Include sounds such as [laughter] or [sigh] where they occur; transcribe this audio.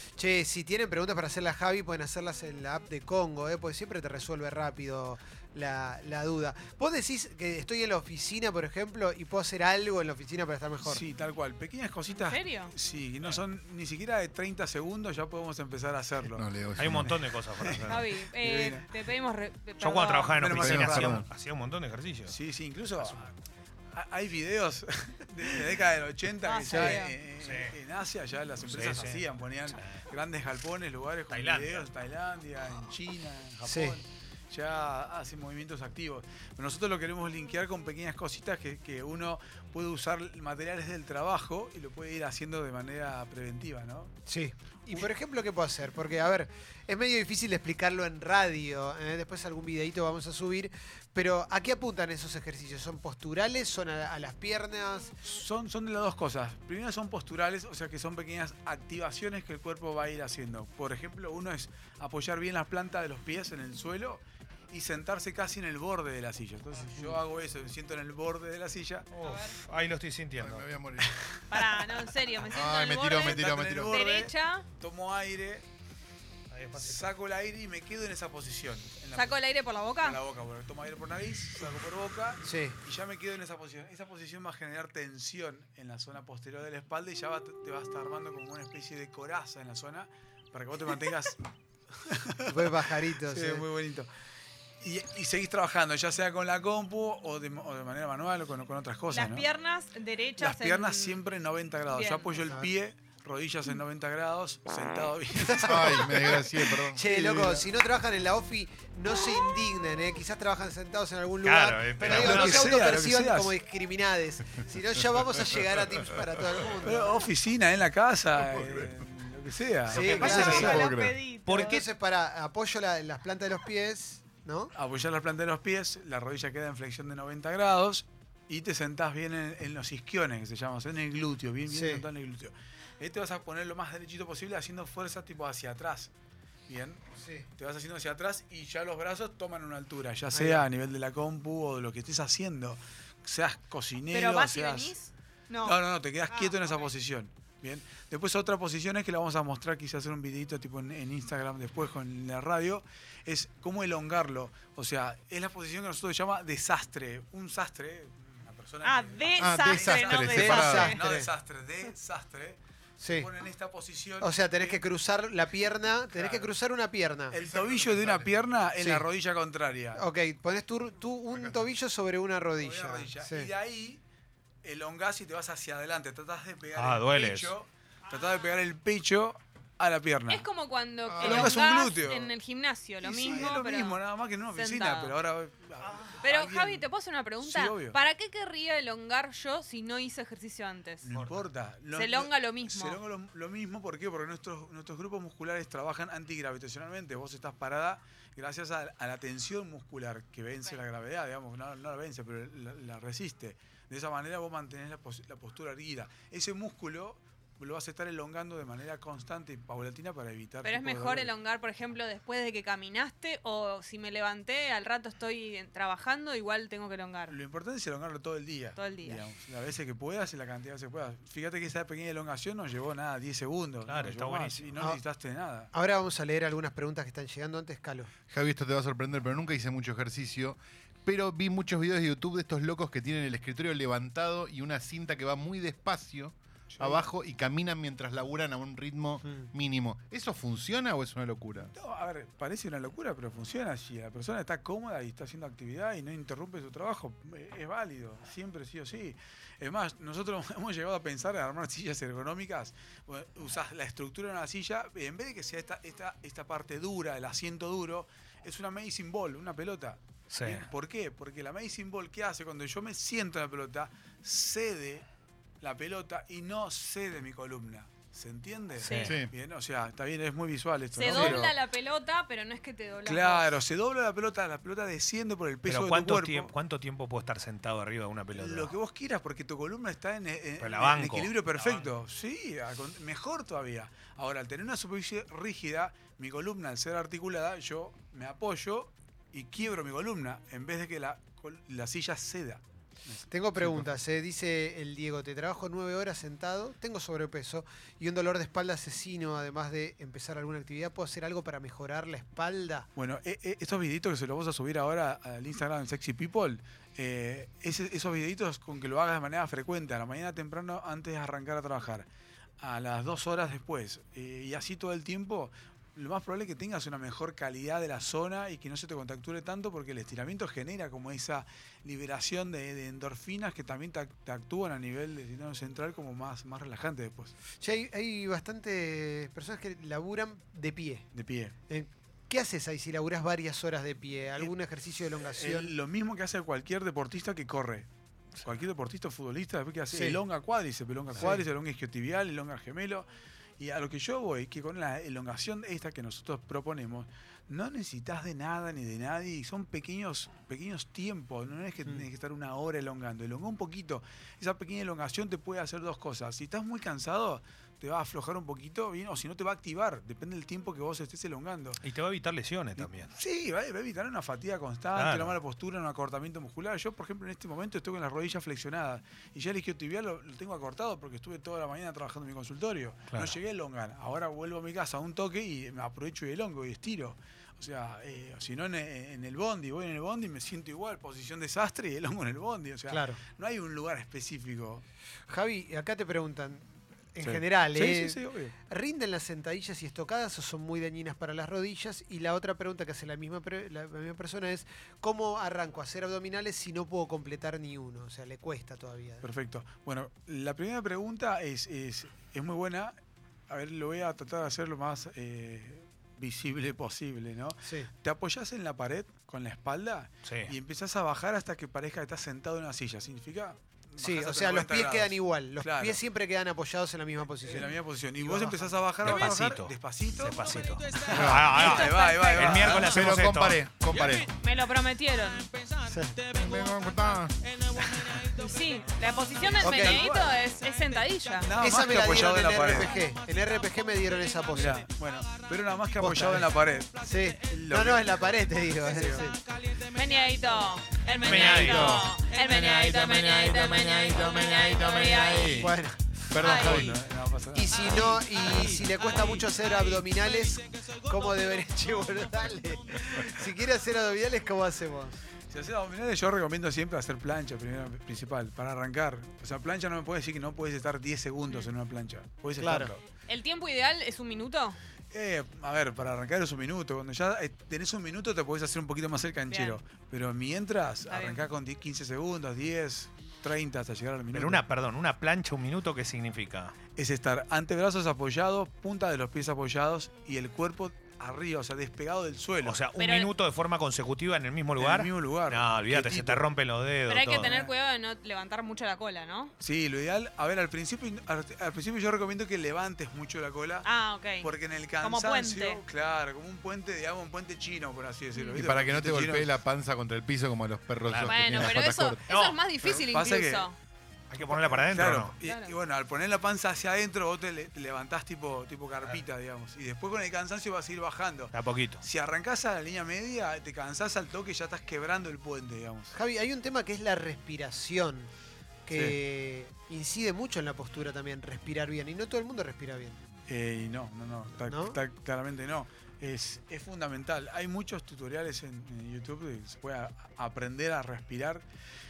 Che, si tienen preguntas para hacerle a Javi, pueden hacerlas en la app de Congo, ¿eh? porque siempre te resuelve rápido la, la duda. Vos decís que estoy en la oficina, por ejemplo, y puedo hacer algo en la oficina para estar mejor. Sí, tal cual. Pequeñas ¿En cositas. serio? Sí, que no son ni siquiera de 30 segundos, ya podemos empezar a hacerlo. No, Leo, es Hay un montón de cosas para hacer. Javi, eh, Ah, Divina. te pedimos. re- te- Yo perdón. cuando trabajaba en Menos mal oficina que hacía, cerramos. un- hacía un montón de ejercicios. Sí, sí, incluso ha- hay videos [laughs] de la década del 80 Ah, que sí. ya en, Sí. en Asia ya las empresas Sí, sí. hacían, ponían grandes galpones, lugares con Tailandia. videos, Tailandia, en China, en Japón. Sí. Ya hacen movimientos activos. Pero nosotros lo queremos linkear con pequeñas cositas que, que uno puede usar materiales del trabajo y lo puede ir haciendo de manera preventiva, ¿no? Sí. Y por ejemplo, ¿qué puedo hacer? Porque, a ver, es medio difícil explicarlo en radio. ¿eh? Después algún videito vamos a subir. Pero, ¿a qué apuntan esos ejercicios? ¿Son posturales? ¿Son a, a las piernas? Son, son de las dos cosas. Primero son posturales, o sea que son pequeñas activaciones que el cuerpo va a ir haciendo. Por ejemplo, uno es apoyar bien las plantas de los pies en el suelo y sentarse casi en el borde de la silla. Entonces yo hago eso, me siento en el borde de la silla. Uf, ahí lo estoy Ay, sintiendo. me voy a morir. Pará, no, en serio, me siento Ay, en me el tiró, borde, me tiró, me Sentate en el tiró. borde. Derecha, Tomo aire, Ahí despacito. saco el aire y me quedo en esa posición. En la, saco el aire por la por la boca. boca, bueno, tomo aire por nariz, saco por boca Sí. y ya me quedo en esa posición. Esa posición va a generar tensión en la zona posterior de la espalda y ya va- te vas a estar armando como una especie de coraza en la zona para que vos te mantengas. Pues pajaritos. [laughs] Sí, ¿eh? muy bonito. Y, y seguís trabajando, ya sea con la compu o de, o de manera manual o con, con otras cosas. Las ¿no? piernas derechas. Las piernas en- siempre en 90 grados. Bien. Yo apoyo el Ajá. pie, rodillas en 90 grados, sentado bien. [laughs] Ay, me desgracié, perdón. [laughs] Eh, Che, loco, si no trabajan en la ofi, no se indignen, ¿eh? Quizás trabajan sentados en algún lugar. Claro, eh, pero pero digo, lo no que se sea, lo que autoperciban seas. como discriminades. Si no, ya vamos a llegar a tips para todo el mundo. Pero oficina, en la casa, en lo que sea. Sí, Lo que pasa claro. No es que yo puedo las creer. pedí. ¿Por qué? Entonces, para apoyo la- las plantas de los pies, ¿no? apoyar la planta de los pies, la rodilla queda en flexión de 90 grados y te sentás bien en, en los isquiones, que se llaman, o sea, en el glúteo, bien, bien Sí. sentado en el glúteo. Ahí te vas a poner lo más derechito posible haciendo fuerza tipo hacia atrás. Bien, Sí. te vas haciendo hacia atrás y ya los brazos toman una altura, ya sea a nivel de la compu o de lo que estés haciendo, seas cocinero, ¿Pero vas y seas... venís? No. No, no, no, te quedas Ah, quieto en esa ok. posición. Bien. Después otra posición es que la vamos a mostrar, quizás hacer un videito tipo en, en Instagram después con la radio, es cómo elongarlo. O sea, es la posición que nosotros llama desastre. Un sastre, una persona... Ah, que- desastre, no desastre, desastre. separado. No desastre, desastre. Se Sí. pone en esta posición. O sea, tenés que cruzar la pierna, tenés que Claro. cruzar una pierna. El tobillo de una pierna en Sí. la rodilla contraria. Ok, pones tú, tú un tobillo sobre una rodilla. Una rodilla. Sí. Y de ahí elongás y te vas hacia adelante. Tratás de pegar Ah, el dueles. pecho. Tratás de pegar el pecho a la pierna. Es como cuando Ah. elongas Elongas un glúteo. en el gimnasio, lo Y sí, mismo. es lo pero... mismo, nada más que en una oficina, sentado. pero ahora. eh, Pero, alguien- Javi, te puedo hacer una pregunta. Sí, obvio. ¿Para qué querría elongar yo si no hice ejercicio antes? No importa. Lo- Se lo- elonga lo mismo. Se elonga lo, lo mismo, ¿por qué? Porque nuestros, nuestros grupos musculares trabajan antigravitacionalmente. Vos estás parada gracias a, a la tensión muscular que vence la gravedad, digamos, no, no la vence, pero la, la resiste. De esa manera vos mantenés la, pos- la postura erguida. Ese músculo lo vas a estar elongando de manera constante y paulatina para evitar... Pero es tipos de mejor dolores. elongar, por ejemplo, después de que caminaste o si me levanté, al rato estoy en- trabajando, igual tengo que elongar. Lo importante es elongarlo todo el día. Todo el día. digamos, las veces que puedas y la cantidad que se pueda. Fíjate que esa pequeña elongación nos llevó nada, 10 segundos. Claro, no está llevó más, buenísimo. Y no Ah. necesitaste nada. Ahora vamos a leer algunas preguntas que están llegando antes, Calo. Javi, esto te va a sorprender, pero nunca hice mucho ejercicio. Pero vi muchos videos de YouTube de estos locos que tienen el escritorio levantado y una cinta que va muy despacio abajo y caminan mientras laburan a un ritmo Mm. mínimo. ¿Eso funciona o es una locura? No, a ver, parece una locura, pero funciona. Si la persona está cómoda y está haciendo actividad y no interrumpe su trabajo, eh, es válido, siempre sí o sí. Es más, nosotros [laughs] hemos llegado a pensar en armar sillas ergonómicas. Bueno, Usás la estructura de una silla, y en vez de que sea esta, esta, esta parte dura, el asiento duro, es una medicine ball, una pelota. Sí. Bien, ¿Por qué? Porque la medicine ball, ¿qué hace? Cuando yo me siento en la pelota, cede la pelota y no cede mi columna. ¿Se entiende? Sí. Sí. Bien, o sea, está bien, es muy visual esto. Se ¿no? dobla Pero- la pelota, pero no es que te dobla. Claro, se dobla la pelota, la pelota desciende por el peso Pero de tu ¿cuánto, cuerpo. tiemp- ¿cuánto tiempo puedo estar sentado arriba de una pelota? Lo que vos quieras, porque tu columna está en, en- Pero la en banco, equilibrio la perfecto. Sí, a con- mejor todavía. Ahora, al tener una superficie rígida, mi columna, al ser articulada, yo me apoyo y quiebro mi columna en vez de que la, col- la silla ceda. Tengo preguntas, eh. dice el Diego, te trabajo nueve horas sentado, tengo sobrepeso y un dolor de espalda asesino, además de empezar alguna actividad, ¿puedo hacer algo para mejorar la espalda? Bueno, e- e- estos videitos que se los vamos a subir ahora al Instagram de Sexy People, eh, ese- esos videitos con que lo hagas de manera frecuente, a la mañana temprano antes de arrancar a trabajar, a las dos horas después, eh, y así todo el tiempo, lo más probable es que tengas una mejor calidad de la zona y que no se te contacture tanto porque el estiramiento genera como esa liberación de, de endorfinas que también te, ac- te actúan a nivel del sistema central como más, más relajante después, Ya hay, hay bastantes personas que laburan de pie. de pie. Eh, ¿Qué haces ahí si laburas varias horas de pie? ¿Algún ejercicio de elongación? Eh, El- lo mismo que hace cualquier deportista que corre. Cualquier deportista o futbolista, después que hace Sí. elonga cuádriceps, elonga Sí. cuádriceps, elonga isquiotibial, elonga gemelo. Y a lo que yo voy, que con la elongación esta que nosotros proponemos, no necesitas de nada ni de nadie, y son pequeños, pequeños tiempos, no es que Mm. tenés que estar una hora elongando, elonga un poquito. Esa pequeña elongación te puede hacer dos cosas. Si estás muy cansado, te va a aflojar un poquito, bien, o si no te va a activar, depende del tiempo que vos estés elongando. Y te va a evitar lesiones también. Sí, va va a evitar una fatiga constante, Claro. una mala postura, un acortamiento muscular. Yo, por ejemplo, en este momento estoy con las rodillas flexionadas y ya el isquiotibial lo, lo tengo acortado porque estuve toda la mañana trabajando en mi consultorio. Claro. No llegué a elongar. Ahora vuelvo a mi casa a un toque y me aprovecho y elongo y estiro. O sea, eh, si no en, en el bondi, voy en el bondi y me siento igual, posición desastre y elongo en el bondi. O sea, Claro. no hay un lugar específico. Javi, acá te preguntan, en Sí. general, Sí, eh, sí, sí, obvio. ¿rinden las sentadillas y estocadas o son muy dañinas para las rodillas? Y la otra pregunta que hace la misma, pre- la misma persona es, ¿cómo arranco a hacer abdominales si no puedo completar ni uno? O sea, le cuesta todavía. Perfecto. Bueno, la primera pregunta es, es, es muy buena. A ver, lo voy a tratar de hacer lo más eh, visible posible, ¿no? Sí. Te apoyas en la pared con la espalda Sí. y empezás a bajar hasta que parezca que estás sentado en una silla. ¿Significa? Sí, bajás o hasta sea, los 90 pies grados. quedan igual. Los Claro. pies siempre quedan apoyados en la misma posición. En la misma posición. Y, Y vos vas empezás a bajar, a bajar, Despacito. despacito. Despacito. Ah, Ah, ahí va, ahí va, ahí El va. miércoles Pero hacemos esto. comparé, comparé. Me lo prometieron. Pero Y Sí, la posición del Ok. meneíto es, es sentadilla. Nada esa ah, más me que la apoyado dieron en en la pared. RPG. En RPG me dieron esa Mirá, posición. bueno, pero nada más que Posta, apoyado eh. en la pared. Sí. Lo No, que- no, en la pared te digo. sí, sí. Meneadito, el meneadito, el meneadito, el meneadito, el meneadito, el meneadito, el meneadito. Bueno. Perdón, Ay. Javi. No, no pasa nada. Y si no, y si le cuesta mucho hacer abdominales, ¿cómo debería [laughs] Dale. Si quiere hacer abdominales, ¿cómo hacemos? Si haces abdominales, yo recomiendo siempre hacer plancha, primero, principal, para arrancar. O sea, plancha no me puede decir que no puedes estar 10 segundos en una plancha. Puedes Claro. estarlo. ¿El tiempo ideal es un minuto? Eh, a ver, para arrancar es un minuto. Cuando ya eh, tenés un minuto, te podés hacer un poquito más el canchero. Pero mientras, Está bien. arrancás con 10, 15 segundos, 10. 30 hasta llegar al minuto. Pero una, perdón, una plancha, un minuto, ¿qué significa? Es estar antebrazos apoyados, punta de los pies apoyados y el cuerpo arriba, o sea, despegado del suelo. O sea, un Pero- minuto de forma consecutiva en el mismo lugar. En el mismo lugar. No, olvídate, se Quietito. te rompen los dedos. Pero hay que todo. tener cuidado de no levantar mucho la cola, ¿no? Sí, lo ideal, a ver, al principio, al, al principio yo recomiendo que levantes mucho la cola. Ah, ok. Porque en el Como cansancio, puente. claro, como un puente, digamos, un puente chino, por así decirlo. Y ¿viste? para que no te Los puentes golpees chinos- la panza contra el piso como a los perros. Claro. esos que Bueno, tienen las pero patas eso, cortas. eso No, es más difícil pasa que- incluso. Hay que ponerla para adentro, Claro, ¿o y, Claro. y bueno, al poner la panza hacia adentro, vos te, le- te levantás tipo, tipo carpita, digamos. Y después con el cansancio vas a ir bajando. ¿no? A poquito. Si arrancás a la línea media, te cansás al toque y ya estás quebrando el puente, digamos. Javi, hay un tema que es la respiración, que incide mucho en la postura también, respirar bien. Y no todo el mundo respira bien. Eh, y no, no, no, ta- ¿No? ta- claramente no. Es, es fundamental. Hay muchos tutoriales en, en YouTube de que se puede a- aprender a respirar.